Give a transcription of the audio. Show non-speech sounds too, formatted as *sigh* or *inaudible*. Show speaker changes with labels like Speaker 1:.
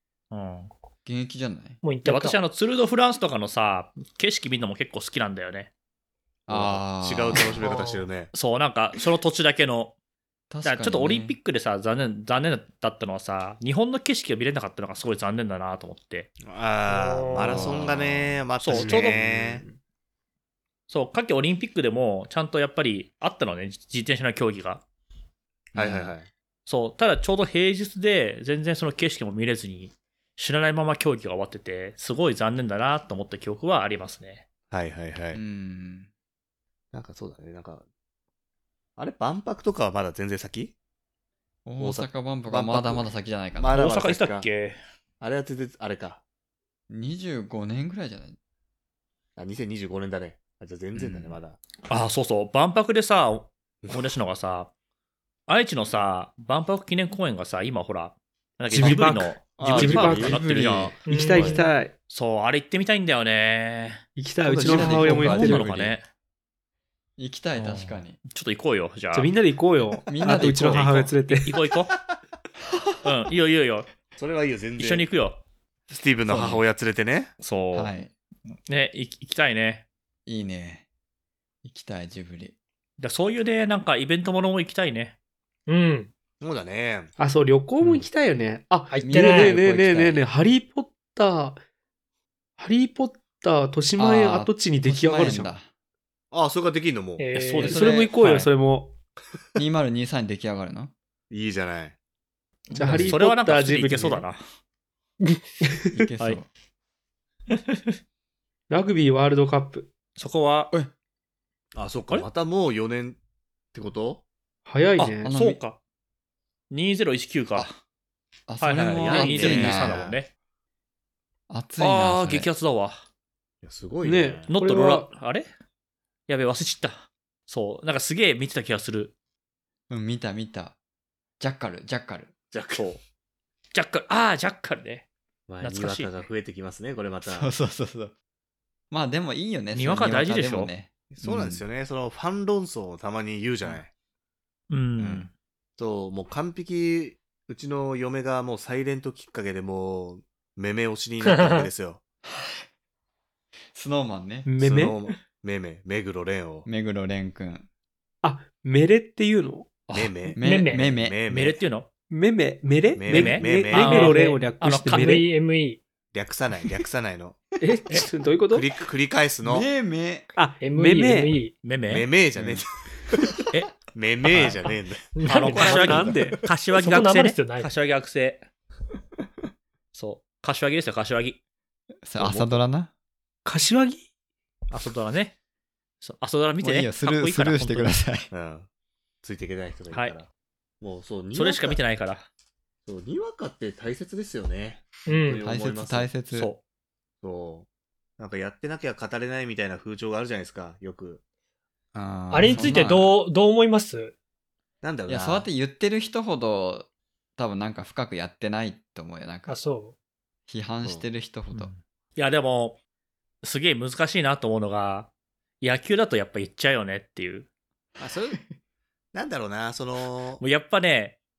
Speaker 1: うん。
Speaker 2: 役じゃない
Speaker 3: もう行った
Speaker 1: で私、あの、ツール・ド・フランスとかのさ、景色見るのも結構好きなんだよね。
Speaker 2: あ
Speaker 4: 違
Speaker 2: ー
Speaker 4: う楽しみ方してるね。
Speaker 1: そう、なんか、その土地だけの。
Speaker 2: 確
Speaker 1: だからちょっとオリンピ
Speaker 2: ク。
Speaker 1: ックでさ、残念、残念だったのはさ、日本の景色が見れなかったのがすごい残念だなと思って。
Speaker 4: ああ、マラソンがね、また
Speaker 1: そうちょうど
Speaker 4: ね。
Speaker 1: そう、夏季オリンピックでも、ちゃんとやっぱりあったのね、自自転車の競技が。
Speaker 4: はいはいはい。
Speaker 1: そう、ただちょうど平日で、全然その景色も見れずに、知らないまま競技が終わってて、すごい残念だなと思った記憶はありますね。
Speaker 4: はいはいは
Speaker 2: う
Speaker 4: い。
Speaker 2: ん。
Speaker 4: なんかそうだね、なんか。あれ、万博とかはまだ全然先
Speaker 2: 大阪
Speaker 4: 万
Speaker 2: 万博
Speaker 4: 博
Speaker 2: はまだまだ先じゃないか
Speaker 4: まだ
Speaker 2: な。
Speaker 1: 大
Speaker 4: まだ
Speaker 1: 阪行っ
Speaker 4: 先か
Speaker 1: たっけ
Speaker 4: あれは全然、あれか。
Speaker 2: 25年ぐらいじゃない
Speaker 4: あ、2025年だね。あじゃあ全然だね、
Speaker 2: うん
Speaker 4: まだ。
Speaker 1: ああ、そうそう、万博でさ、思い出したのがさ、愛知のさ、万博記念公園がさ、今ほら、なんだっけ
Speaker 5: ジブリパーク
Speaker 1: の、
Speaker 4: あー
Speaker 1: ジブリパーク
Speaker 4: ジ
Speaker 1: に
Speaker 4: ブリ
Speaker 1: なってるじゃん。
Speaker 3: うん
Speaker 5: 行きたい行きたい。
Speaker 1: そう、あれ行ってみたいんだよね。
Speaker 5: 行きたい。
Speaker 4: 今度
Speaker 5: うちの母親も行っ
Speaker 1: ど
Speaker 5: て
Speaker 1: う
Speaker 5: る
Speaker 1: な
Speaker 5: よ
Speaker 1: の。かね。
Speaker 2: 行きた
Speaker 1: う
Speaker 2: い、
Speaker 1: ん
Speaker 2: 確かに。
Speaker 1: ちょっと行こうよ、じゃあ。
Speaker 5: じゃあみんなで行こうよ。
Speaker 2: みんな
Speaker 5: あ
Speaker 2: で
Speaker 5: とう
Speaker 2: 行
Speaker 5: ち
Speaker 2: こう
Speaker 5: の母親連れて。
Speaker 1: 行こう行こう。うん、いいよいいよいいよ。
Speaker 4: それはいいよ、全然。
Speaker 1: 一緒に行くよ。
Speaker 4: スティーブンの母親連れてね。
Speaker 1: そう。
Speaker 2: はい。
Speaker 1: ね、い行きたいね。
Speaker 2: いいね。行きたい、ジブリ。
Speaker 1: だそういうね、なんかイベントものも行きたいね。
Speaker 3: うん。
Speaker 4: そうだね。
Speaker 5: あ、そう、旅行も行きたいよね。あ、
Speaker 3: 入っ
Speaker 2: みん
Speaker 3: て
Speaker 2: な
Speaker 5: ね
Speaker 3: な
Speaker 5: えね
Speaker 3: い
Speaker 2: で
Speaker 5: えねえねえねえねえ、
Speaker 2: 旅行行きたい
Speaker 5: ハリーポッター、ハリーポッター、豊島園跡地に出来上がるじゃん。
Speaker 2: 豊
Speaker 4: ああ、それができんのもう。
Speaker 3: えー
Speaker 1: そう
Speaker 5: え
Speaker 1: です
Speaker 5: それも行こうよ、
Speaker 1: はい
Speaker 5: それも。
Speaker 2: 島園だ2023に出来上がるの
Speaker 4: いいじゃない。
Speaker 5: じゃあ、ハリー・ポ
Speaker 1: それはな
Speaker 5: ッ
Speaker 1: ん
Speaker 5: タ
Speaker 1: か
Speaker 5: ー、
Speaker 1: 普通
Speaker 5: ジ
Speaker 1: に
Speaker 5: ブリ
Speaker 1: 行け
Speaker 5: ね
Speaker 1: そうだな。
Speaker 2: いけそ
Speaker 1: は
Speaker 2: う
Speaker 1: い。
Speaker 5: ラグビーワールドカップ。
Speaker 1: そこは、
Speaker 4: あ、そっ
Speaker 1: あ
Speaker 4: か。
Speaker 1: れ
Speaker 4: またもう4年ってこと
Speaker 5: 早い
Speaker 1: あ
Speaker 5: ね、。
Speaker 1: そうか。2019か。
Speaker 2: あ、そ
Speaker 1: は
Speaker 2: れ
Speaker 1: いはい
Speaker 2: も
Speaker 1: はい。
Speaker 2: 暑い
Speaker 1: 2023だ
Speaker 2: な。
Speaker 1: もんね。
Speaker 2: 暑いな。
Speaker 1: ああ、
Speaker 2: それ
Speaker 1: 激アツだわ。
Speaker 4: いや、すごいね
Speaker 5: ね。
Speaker 1: ノット
Speaker 5: これ
Speaker 1: ロ
Speaker 5: は
Speaker 1: ーラ、あれやべえ、忘れちった。そう、なんかすげえ見てた気がする。
Speaker 2: うん、見た見た。ジャッカル、ジャッカル。
Speaker 4: ジャック。
Speaker 1: そう。ジャッカル、ああ、ジャッカルね。
Speaker 4: まあ、に
Speaker 1: 懐
Speaker 4: わ
Speaker 1: かしい
Speaker 4: かが増えてきますね、これまた。
Speaker 2: そうそうそうそう。まあでもいいよね。
Speaker 1: にわか大事でしょ
Speaker 2: にわかもね
Speaker 4: そうなんですよね。そのファン論争をたまに言うじゃない。
Speaker 1: うん。
Speaker 2: ん
Speaker 4: そう、もう完璧、うちの嫁がもうサイレントきっかけでもう、めめ推しになったわけです
Speaker 1: *laughs*
Speaker 4: よ。
Speaker 2: スノーマンね。
Speaker 5: め
Speaker 4: そ
Speaker 5: め
Speaker 4: のめめ、目黒蓮を。
Speaker 2: 目黒蓮くん。
Speaker 5: あ、めれっていうの
Speaker 4: めめ。
Speaker 2: め
Speaker 3: めめ
Speaker 2: めめ。
Speaker 1: メレっていうの
Speaker 5: めめ、めれ
Speaker 4: め
Speaker 5: め
Speaker 4: め
Speaker 5: め
Speaker 1: め
Speaker 5: め
Speaker 4: め
Speaker 5: め
Speaker 1: あー
Speaker 5: のれを略して
Speaker 1: あの
Speaker 5: めれ。
Speaker 3: ?VME。
Speaker 4: 略さない、略さないの。
Speaker 5: え、 *laughs* ちょっとどういうこと
Speaker 4: 繰り繰り返すの。
Speaker 2: めめ。
Speaker 5: あ、めめ。
Speaker 3: ME。
Speaker 1: メメ
Speaker 4: めめじゃねえ。 *laughs*
Speaker 1: え
Speaker 4: めめじゃねえんだ。
Speaker 3: ME。
Speaker 1: あの
Speaker 3: なんで
Speaker 5: なんで
Speaker 1: 柏木
Speaker 3: そこ名
Speaker 1: 学生
Speaker 3: 前
Speaker 1: ね
Speaker 3: 必要ない。
Speaker 1: 柏木学生。そう。柏木ですよ、柏木。
Speaker 2: それ朝ドラな。
Speaker 5: 柏木
Speaker 1: 朝ドラね。そう朝ドラ見て
Speaker 2: もう
Speaker 1: ね。
Speaker 2: いいよ、ス
Speaker 1: か
Speaker 2: ル
Speaker 1: っこ
Speaker 2: ー、
Speaker 1: いい
Speaker 2: ス
Speaker 1: から
Speaker 2: ルーしてくだ
Speaker 1: 本
Speaker 2: さい。
Speaker 4: うん。ついていけない人がいるから。
Speaker 1: は
Speaker 4: もうそう、
Speaker 1: 当にそれしか見て
Speaker 4: い。
Speaker 1: ないから。
Speaker 4: そう、にわかって大切ですよね。
Speaker 3: う
Speaker 4: い
Speaker 3: ん。
Speaker 4: や
Speaker 2: 大
Speaker 4: 思いま
Speaker 2: 切、
Speaker 4: す
Speaker 2: 大切。
Speaker 1: そ
Speaker 4: そう。なんかやってなきゃ語れないみたいな風潮があるじゃないですか、よく。
Speaker 2: あー
Speaker 3: あれについてどう、どう思います
Speaker 4: なんだろ
Speaker 2: いう
Speaker 4: な。
Speaker 2: や、そうやって言ってる人ほど、多分なんか深くやってないと思うよ。なんか
Speaker 3: あ、、そ
Speaker 2: 批判してる人ほ
Speaker 1: う。
Speaker 2: ど。
Speaker 1: いや、でも、すげえ難しいなと思うのが、野球だとやっぱ言っちゃうよねっていう。
Speaker 4: あそういう *laughs* なんだろうな、その
Speaker 1: も、うやっぱね、